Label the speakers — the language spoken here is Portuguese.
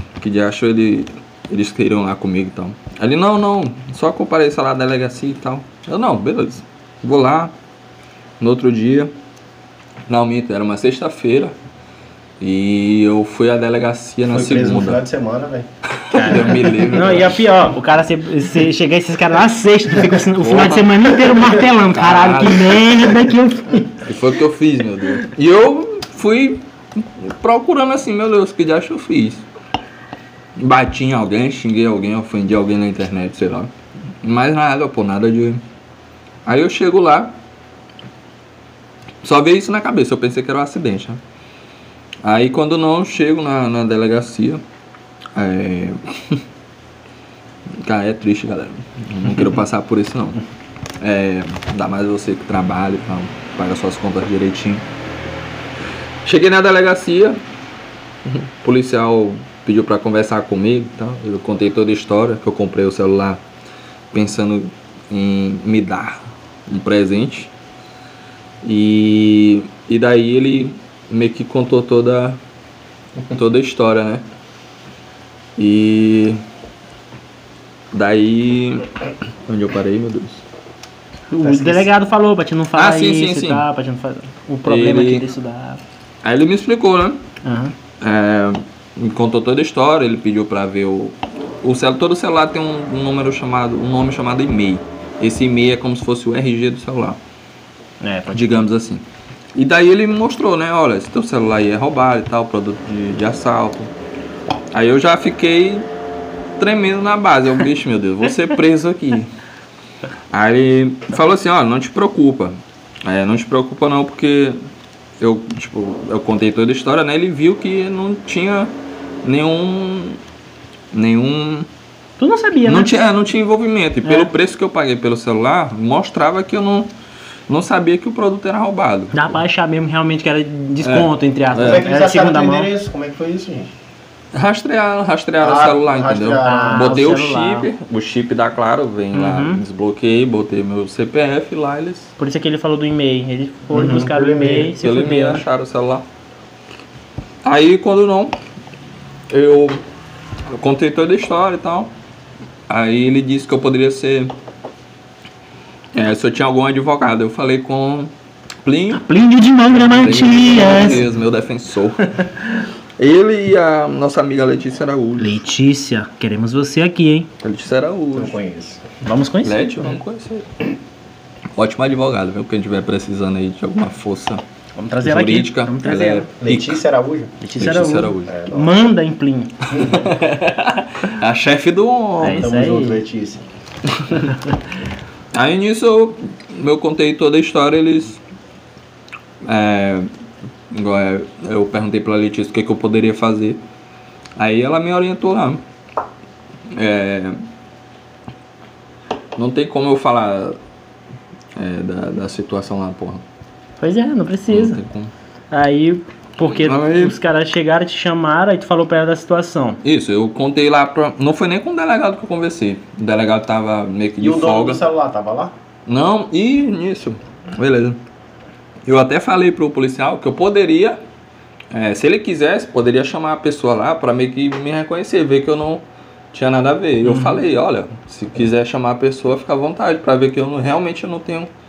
Speaker 1: que de achou ele. Eles queriam lá comigo e tal. Ele, não, não, só compareça lá da delegacia e tal. Eu, não, beleza. Vou lá, no outro dia, não, minto, era uma sexta-feira. E eu fui à delegacia na
Speaker 2: Foi preso no final
Speaker 1: segunda.
Speaker 2: de semana,
Speaker 3: É.
Speaker 2: velho.
Speaker 1: Eu me livre.
Speaker 3: Não, e a pior, o cara, se, se chegar esses caras lá sexta, fica assim, o final de semana inteiro martelando. Caralho, que merda que eu fiz.
Speaker 1: E foi o que eu fiz, meu Deus. E eu fui procurando assim, meu Deus, que diacho eu fiz? Bati em alguém, xinguei alguém, ofendi alguém na internet, sei lá. Mas nada, pô, nada de. Aí eu chego lá, só veio isso na cabeça, eu pensei que era um acidente, né? Aí quando não, eu chego na, na delegacia. É... Cara, é triste, galera. Eu Não quero passar por isso, não. É, ainda mais você que trabalha e tal, paga suas contas direitinho. Cheguei na delegacia, o policial pediu pra conversar comigo e tal. Eu contei toda a história, que eu comprei o celular pensando em me dar um presente. E, e daí ele meio que contou toda toda a história, né? E daí. Onde eu parei, meu Deus?
Speaker 3: O delegado falou pra te não falar
Speaker 1: Tá Ah, sim, sim,
Speaker 3: isso
Speaker 1: sim.
Speaker 3: e tal, pra te não falar o problema
Speaker 1: Ele-
Speaker 3: aqui disso da...
Speaker 1: Aí ele me explicou, né?
Speaker 3: Aham.
Speaker 1: É, me contou toda a história, ele pediu pra ver o. o celular, todo celular tem um, um número chamado. um nome chamado e-mail. Esse e-mail é como se fosse o RG do celular.
Speaker 3: É, pode...
Speaker 1: digamos assim. E daí ele me mostrou, né? Olha, esse teu celular aí é roubado e tal, produto de, de assalto. Aí eu já fiquei tremendo na base. Eu, bicho, meu Deus, vou ser preso aqui. Aí ele falou assim, olha, não te preocupa. É, não te preocupa não, porque eu, tipo, eu contei toda a história, né? Ele viu que não tinha nenhum. Nenhum
Speaker 3: Tu não sabia,
Speaker 1: não
Speaker 3: né? É.
Speaker 1: tinha, é, não tinha envolvimento. E pelo preço que eu paguei pelo celular, mostrava que eu não, não sabia que o produto era roubado.
Speaker 3: Dá pra achar mesmo realmente que era desconto, entre aspas.
Speaker 2: Como é que eles
Speaker 3: Era
Speaker 2: acharam
Speaker 3: segunda
Speaker 2: teu
Speaker 3: mão.
Speaker 2: endereço? Como é que foi isso, gente?
Speaker 1: Rastrearam, rastrearam
Speaker 2: Ah,
Speaker 1: o celular, entendeu?
Speaker 2: rastrearam.
Speaker 3: Ah,
Speaker 1: botei
Speaker 3: o
Speaker 1: o,
Speaker 3: celular.
Speaker 1: chip, o chip da Claro vem lá,
Speaker 3: Uhum.
Speaker 1: desbloqueei, botei meu CPF lá, eles
Speaker 3: Por isso é que ele falou do e-mail. Ele foi buscar o
Speaker 2: pelo
Speaker 3: e-mail
Speaker 2: e-mail,
Speaker 3: e se
Speaker 1: Uhum. pelo e-mail
Speaker 3: fudeu. né?
Speaker 1: acharam o celular. Aí quando não, eu, eu contei toda a história e tal. Aí ele disse que eu poderia ser. é, se eu tinha algum advogado, eu falei com Plínio.
Speaker 3: Plínio de Manga Matias.
Speaker 1: é Deus, meu defensor. Ele e a nossa amiga Letícia Araújo.
Speaker 3: Letícia, queremos você aqui, hein?
Speaker 1: Letícia
Speaker 2: Não
Speaker 1: Araújo.
Speaker 2: conheço.
Speaker 3: Vamos conhecer.
Speaker 1: Então, Leti, eu não conheço. Ótimo advogado, viu? Quem estiver precisando aí de alguma força
Speaker 3: Vamos trazer ela aqui.
Speaker 1: jurídica.
Speaker 3: Vamos trazer
Speaker 1: ela é
Speaker 3: ela.
Speaker 1: pica.
Speaker 2: Letícia Araújo?
Speaker 3: Letícia,
Speaker 1: Letícia
Speaker 3: Araújo.
Speaker 1: Araújo.
Speaker 2: É, não.
Speaker 3: Manda em Plínio.
Speaker 1: a chefe do
Speaker 3: É
Speaker 1: homem.
Speaker 3: isso
Speaker 2: Tamo
Speaker 3: aí.
Speaker 2: junto, Letícia.
Speaker 1: Aí nisso eu, eu contei toda a história, eles. É, igual é, eu perguntei pra Letícia o que, que eu poderia fazer. Aí ela me orientou lá. É, não tem como eu falar é, da, da situação lá, porra.
Speaker 3: Pois é, não
Speaker 1: Não
Speaker 3: precisa.
Speaker 1: tem como.
Speaker 3: Aí, porque
Speaker 1: Aí-
Speaker 3: os caras chegaram, te chamaram, aí tu falou pra ela da situação.
Speaker 1: Isso, eu contei lá pra. Não foi nem com o delegado que eu conversei. O delegado tava meio que de
Speaker 2: E o dono
Speaker 1: folga.
Speaker 2: do celular tava lá?
Speaker 1: Não, e nisso. Beleza. Eu até falei pro policial que eu poderia, eh, se ele quisesse, poderia chamar a pessoa lá pra meio que me reconhecer, ver que eu não tinha nada a ver. Eu falei, olha, se quiser chamar a pessoa, fica à vontade, pra ver que eu não- realmente eu não tenho